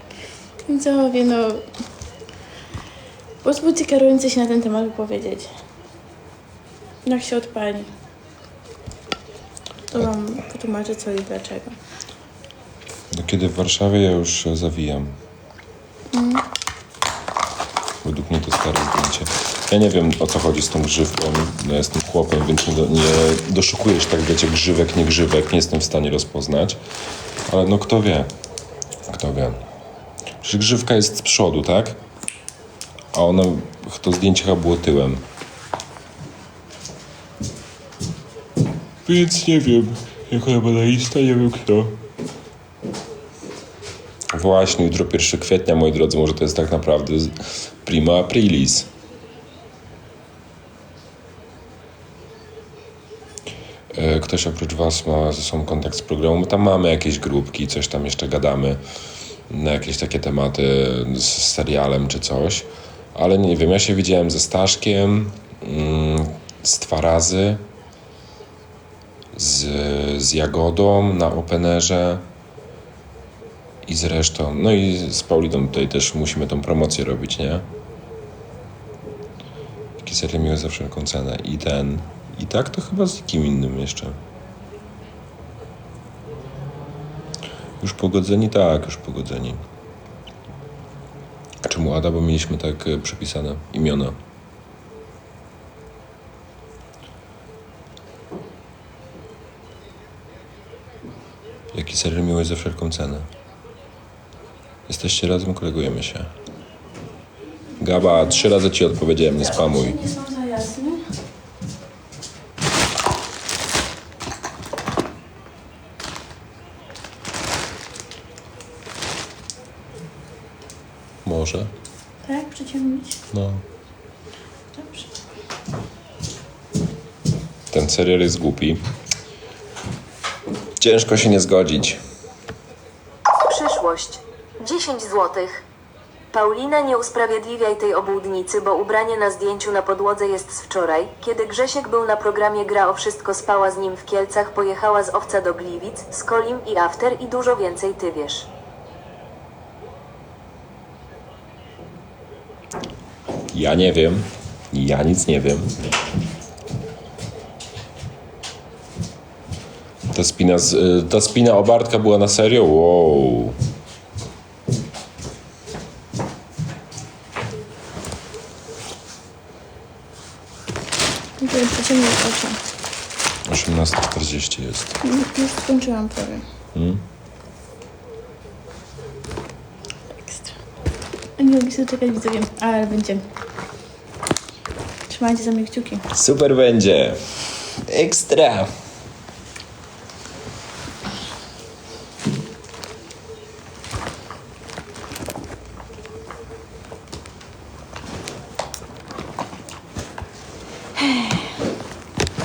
Widzowie, no... Pozwólcie Karolince się na ten temat wypowiedzieć. Jak się odpali. To wam wytłumaczę co i dlaczego. no kiedy w Warszawie ja już zawijam. Według mnie to stare zdjęcie. Ja nie wiem o co chodzi z tą grzywką. No, ja jestem chłopem, więc nie, nie doszukuję się tak, wiecie, grzywek, nie grzywek. Nie jestem w stanie rozpoznać. Ale no kto wie. Kto wie. Przecież grzywka jest z przodu, tak? A ona, to zdjęcie chyba było tyłem. Więc nie wiem, jak ona ma na lista, nie wiem kto. Właśnie, jutro 1 kwietnia, moi drodzy, może to jest tak naprawdę prima aprilis. E, Ktoś oprócz Was ma ze sobą kontakt z programu. My tam mamy jakieś grupki, coś tam jeszcze gadamy na jakieś takie tematy z serialem czy coś. Ale nie wiem, ja się widziałem ze Staszkiem, mm, z dwa razy, z, z Jagodą na Openerze i z resztą. No i z Pauliną tutaj też musimy tą promocję robić, nie? Taki serial miły za wszelką cenę. I ten, I tak to chyba z nikim innym jeszcze. Już pogodzeni? Tak, już pogodzeni. A czemu Ada? Bo mieliśmy tak e, przypisane imiona. Jaki serial miłeś za wszelką cenę? Jesteście razem, kolegujemy się. Gaba, trzy razy ci odpowiedziałem, nie spamuj. Nie są za jasne. Może. Tak, przyciągnąć. No. Dobrze. Ten serial jest głupi. Ciężko się nie zgodzić. Przyszłość. 10 złotych. Paulina, nie usprawiedliwiaj tej obłudnicy, bo ubranie na zdjęciu na podłodze jest z wczoraj. Kiedy Grzesiek był na programie Gra o Wszystko spała z nim w Kielcach, pojechała z Owca do Gliwic, z Kolim i After i dużo więcej ty wiesz. Ja nie wiem. Ja nic nie wiem. Ta spina, z, y, ta spina obartka była na serio? Wow. 18.40 jest. Już skończyłam prawie. Ekstra. Nie mogę się doczekać widzowie, ale będzie. Trzymajcie za mnie kciuki. Super będzie. Ekstra.